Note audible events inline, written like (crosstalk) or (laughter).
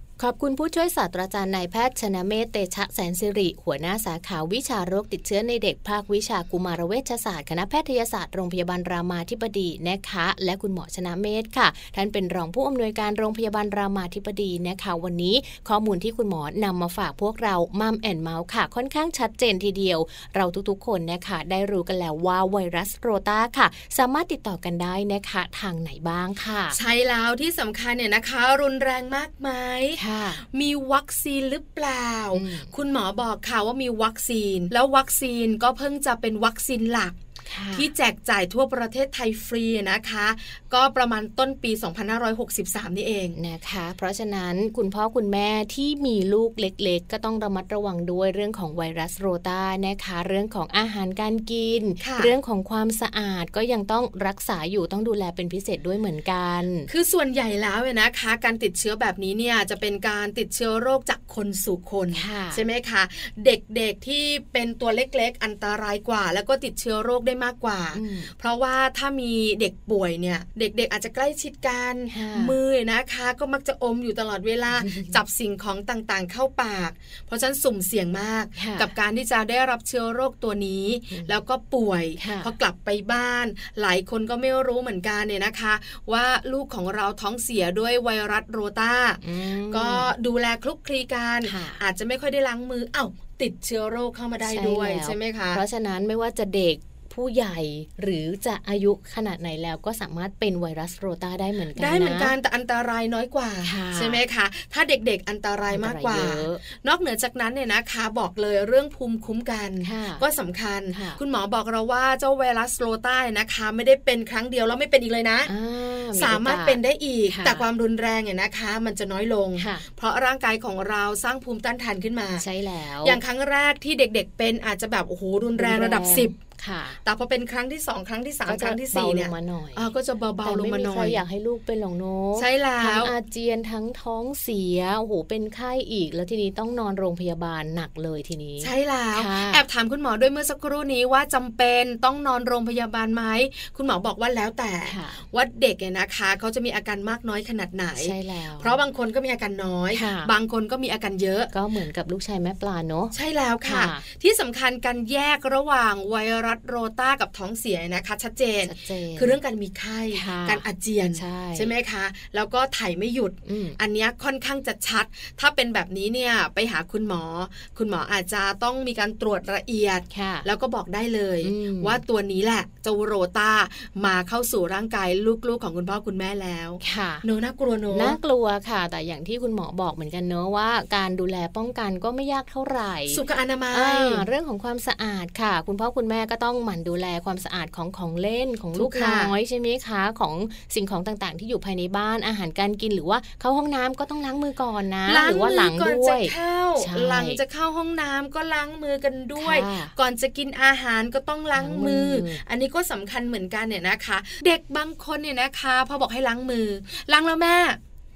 ขอบคุณผู้ช่วยศาสตราจารย์นายแพทย์ชนะเมธเตชะแสนสิริ หัวหน้าสาขาวิชาโรคติดเชื้อในเด็กภาควิชากุมารเวชศาสตร์คณะแพทยศาสตร์โรงพยาบาลรามาธิบดีนะคะ และคุณหมอชนะเมธค่ะ ท่านเป็นรองผู้อำนวยการโรงพยาบาลรามาธิบดีนะคะ วันนี้ข้อมูลที่คุณหมอนำมาฝากพวกเรามัมแอนเมาส์ค่ะ ค่อนข้างชัดเจนทีเดียว เราทุกๆ คนนะคะ ได้รู้กันแล้วว่าไวรัสโรตาค่ะ สามารถติดต่อกันได้นะคะ ทางไหนบ้างค่ะ ใช้แล้วที่สำคัญเนี่ยนะคะ รุนแรงมากไหม ค่ะ มีวัคซีนหรือเปล่า อืม คุณหมอบอกค่ะว่ามีวัคซีน แล้ววัคซีนก็เพิ่งจะเป็นวัคซีนหลัก ที่แจกจ่ายทั่วประเทศไทยฟรีนะคะ ก็ประมาณต้นปี 2563 นี่เอง นะคะ เพราะฉะนั้นคุณพ่อคุณแม่ที่มีลูกเล็กๆ ก็ต้องระมัดระวังด้วยเรื่องของไวรัสโรตานะคะ เรื่องของอาหารการกิน ค่ะ เรื่องของความสะอาดก็ยังต้องรักษาอยู่ต้องดูแลเป็นพิเศษด้วยเหมือนกัน คือส่วนใหญ่แล้วเนี่ยนะคะ การติดเชื้อแบบนี้เนี่ยจะเป็นการติดเชื้อโรคจากคนสู่คน ค่ะ ใช่ไหมคะ เด็กๆที่เป็นตัวเล็กๆ อันตรายกว่า แล้วก็ติดเชื้อโรคได้มากกว่า อืม เพราะว่าถ้ามีเด็กป่วยเนี่ย เด็กๆ อาจจะใกล้ชิดกัน ค่ะ มือนะคะ ก็มักจะอมอยู่ตลอดเว (laughs) ลา จับสิ่งของต่างๆ เข้าปาก เพราะฉะนั้นสุ่มเสี่ยงมาก ค่ะ กับการที่จะได้รับเชื้อโรคตัวนี้ อืม แล้วก็ป่วย ค่ะ พอกลับไปบ้าน หลายคนก็ไม่รู้เหมือนกันเนี่ยนะคะ ว่าลูกของเราท้องเสียด้วยไวรัสโรตา อืม ก็ดูแลคลุกคลีกัน ค่ะ อาจจะไม่ค่อยได้ล้างมือเอ้าติดเชื้อโรคเข้ามาได้ ใช่ ด้วย แล้ว ใช่ไหมคะ เพราะฉะนั้นไม่ว่าจะเด็กผู้ใหญ่หรือจะอายุขนาดไหนแล้วก็สามารถเป็นไวรัสโรตาได้เหมือนกันะ ได้เหมือนกันแต่อันตรายน้อยกว่า ค่ะ ใช่ไหมคะ ถ้าเด็กๆอันตรายมากกว่า อันตรยเยอะ นอกเหนือจากนั้นเนี่ยนะคะบอกเลยเรื่องภูมิคุ้มกัน ค่ะ ก็สำคัญ ค่ะ คุณหมอบอกเราว่าเจ้าไวรัสโรต้าเนี่ยนะคะ ไม่ได้เป็นครั้งเดียวแล้วไม่เป็นอีกเลยนะ อ่โอกส สามารถเป็นได้อีก ค่ะ แต่ความรุนแรงเนี่ยนะคะ มันจะน้อยลง ค่ะ เพราะร่างกายของเราสร้างภูมิต้านทานขึ้นมา ใช่แล้ว อย่างครั้งแรกที่เด็กๆ เป็นอาจจะแบบโอ้โหรุนแรงระดับ ค่ะ 10 แต่พอเป็นครั้งที่สองครั้งที่สาม ก็ ค จะ รั้งที่ เบา สี่ ล เนี่ย งมาหน่อย อ่าก็จะเบา แต่ ๆลง ไม่ มา มี หน่ ใค อ ร ย อยากให้ลูกเป็นหรอกเนาะ ใช่แล้ ทั้ง ว อาเจียนทั้งท้องเสีย โอ้โห เป็นไข้อีก แล้วทีนี้ต้องนอนโรงพยาบาลหนักเลยทีนี้ ใช่แล้ว ค่ะ แอบถามคุณหมอด้วยเมื่อสักครู่นี้ว่าจำเป็นต้องนอนโรงพยาบาลไหม คุณหมอบอกว่าแล้วแต่ ค่ะ ว่าเด็กเนี่ยนะคะเขาจะมีอาการมากน้อยขนาดไหน ใช่แล้ว เพราะบางคนก็มีอาการน้อย ค่ะ บางคนก็มีอาการเยอะ ก็เหมือนกับลูกชายแม่ปลาเนาะ ใช่แล้วค่ะ ค่ะ ที่สำคัญการแยกระหว่างไวรัสโรต้ากับท้องเสียนะคะ ชัดเจน ชัดเจน คือเรื่องการมีไข้ ค่ะ การอาเจียน ใช่ ไหมคะ แล้วก็ถ่ายไม่หยุด อืม อันเนี้ยค่อนข้างจะชัด ถ้าเป็นแบบนี้เนี่ยไปหาคุณหมอ คุณหมออาจจะต้องมีการตรวจละเอียด ค่ะ แล้วก็บอกได้เลย อืม ว่าตัวนี้แหละเจ้าโรตามาเข้าสู่ร่างกายลูกๆของคุณพ่อคุณแม่แล้ว ค่ะ โนน่ากลัวโน น่ากลัวค่ะ แต่อย่างที่คุณหมอบอกเหมือนกันเนอะว่าการดูแลป้องกันก็ไม่ยากเท่าไหร่ สุขอนามัย อ่าเรื่องของความสะอาดค่ะ คุณพ่อคุณแม่ก็ ก็ต้องหมั่นดูแลความสะอาดของของเล่นของลูก ถูกค่ะ น้อยใช่ไหมคะ ของสิ่งของต่างๆ ที่อยู่ภายในบ้านอาหารการกินหรือว่าเข้าห้องน้ำก็ต้องล้างมือก่อนนะ ล้า หรืองมื ว่าหลัง ก่อน ด้ จะ วย เข้า ใช่ หลังจะเข้าห้องน้ำก็ล้างมือกันด้วย ค่ะ ก่อนจะกินอาหารก็ต้องล้างมือ ล้างมืออั อันนี้ก็สำคัญเหมือนกันเนี่ยนะคะ เด็กบางคนเนี่ยนะคะพอบอกให้ล้างมือ ล้างแล้วแม่